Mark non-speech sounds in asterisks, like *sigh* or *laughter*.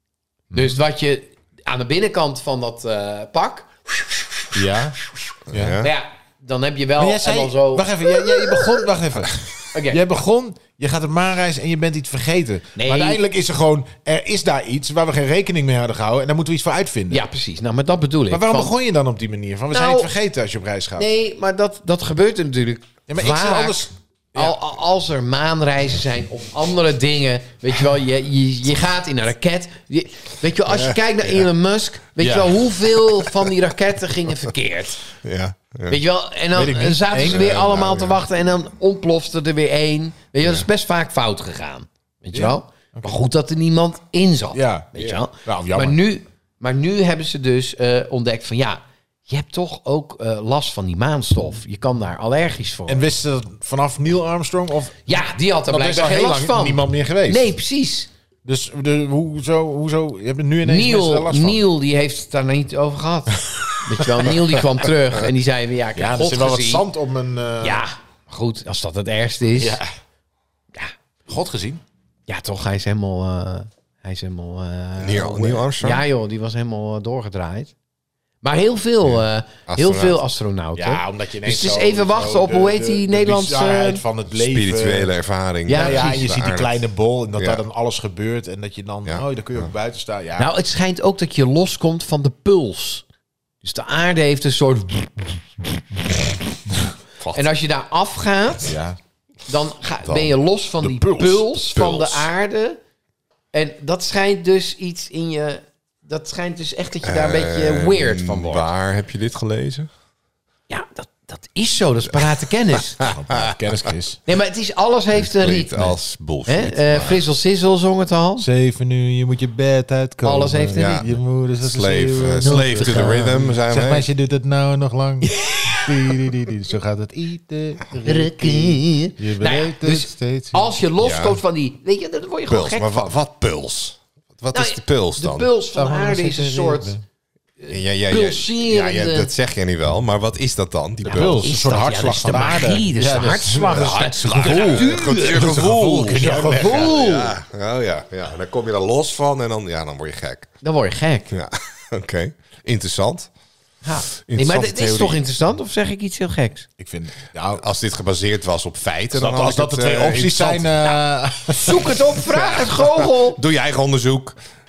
Dus wat je aan de binnenkant van dat eh, pak... Ja. Ja. Ja. Nou ja, dan heb je wel Maar jij allemaal zei... zo... Wacht even, jij, jij- je begon... Wacht even. *laughs* Oké. Jij begon, je gaat op maanreis en je bent iets vergeten. Nee. Maar uiteindelijk is er gewoon, er is daar iets waar we geen rekening mee hadden gehouden. En daar moeten we iets voor uitvinden. Ja, precies. Nou, maar dat bedoel ik. Maar waarom van- begon je dan op die manier? Van, we zijn Nou, iets vergeten als je op reis gaat. Nee, maar dat, dat gebeurt er natuurlijk Ja, maar ik vaak. zie alles- Ja. Al, al- als er maanreizen zijn of andere dingen. Weet je wel, je, je, je gaat in een raket. Je- weet je wel, als je kijkt naar Elon Musk. Weet je Ja. wel, hoeveel van die raketten gingen verkeerd? Ja. ja. Weet je wel, en dan Weet ik niet. en zaten Eén? ze weer Eh, allemaal nou, te ja. wachten. En dan ontplofte er weer één. Weet je wel, dat is best vaak fout gegaan. Weet je wel? Maar goed dat er niemand in zat. Ja. Weet je wel? Nou, jammer. maar, nu, maar nu hebben ze dus eh, ontdekt van ja, je hebt toch ook eh, last van die maanstof. Je kan daar allergisch voor. En wisten ze dat vanaf Neil Armstrong? Of ja, die had er dat is blijkbaar al geen heel last lang van. niemand meer geweest? Nee, precies. Dus de, hoezo, hoezo? Je hebt het nu ineens mensen daar Neil, last van. Neil, die heeft het daar niet over gehad. *laughs* Weet je wel, Neil die kwam terug en die zei ja, ik heb Ja, er God zit wel wat gezien. zand op mijn... eh, Ja, maar goed, als dat het ergste is. Ja, Ja. God gezien. toch, hij is helemaal... eh, hij is helemaal... eh, Neil, Neil Armstrong? Ja joh, die was helemaal eh, doorgedraaid. Maar heel veel, eh, heel veel astronauten. Ja, omdat je ineens Dus het is zo- even wachten zo op, hoe heet die Nederlandse- De bizarheid van het leven. Spirituele ervaring. Ja, Ja, ja, en je precies. ziet die Aardig. kleine bol en dat Ja. daar dan alles gebeurt. En dat je dan, Ja. oh, dan kun je ook buiten staan. Ja, Nou, het schijnt ook dat je loskomt van de puls. Dus de aarde heeft een soort... En als je daar afgaat, ja. dan, ga, ben je los van de die puls, puls. De van de puls. aarde. En dat schijnt dus iets in je... Dat schijnt dus echt dat je daar een beetje Eh, weird van wordt. Waar heb je dit gelezen? Ja, dat, dat is zo. Dat is parate *laughs* kennis. kennisquiz. Nee, maar het is, alles heeft een Klinkt ritme. als Hè? bullshit. Eh Frizzle Sizzle zong het al. *laughs* Zeven uur, je moet je bed uitkomen. Alles heeft een Ja. ritme. Je moeder zat Slave, eh, slave to the rhythm, zijn Zeg we. maar, je doet het nou nog *laughs* lang. Die, die, die, die. Zo gaat het iedere Rukken. keer. Je Nou ja, bereikt het dus steeds. als je loskomt Ja. van die... Weet je, dan word je gewoon Puls. gek Maar wa- van. wat puls? Wat Nou, is de puls dan? De puls van de Daarvan aarde zit is een er soort... ritme. Ja, ja, ja, ja, pulserende- ja, dat zeg je niet wel, maar wat is dat dan? Die puls. puls. Een soort hartslag ja, dat is de van de aarde. magie, dat is Ja, de dat is- hartslag. dat is de- Gevoel. Goed, je gevoel. kun je Ja, uitleggen. Gevoel. Ja, oh ja, ja. Dan kom je er los van en dan, ja, dan word je gek. Dan word je gek. Ja, *laughs* oké. Interessant. Ja. Nee, maar Interessante het is toch theorie. interessant? Of zeg ik iets heel geks? Ik vind, nou, Als dit gebaseerd was op feiten, dan dat, had als ik dat de het, twee eh, opties zijn... interessant. eh, Zoek het op, vraag het gogel. Doe je eigen onderzoek.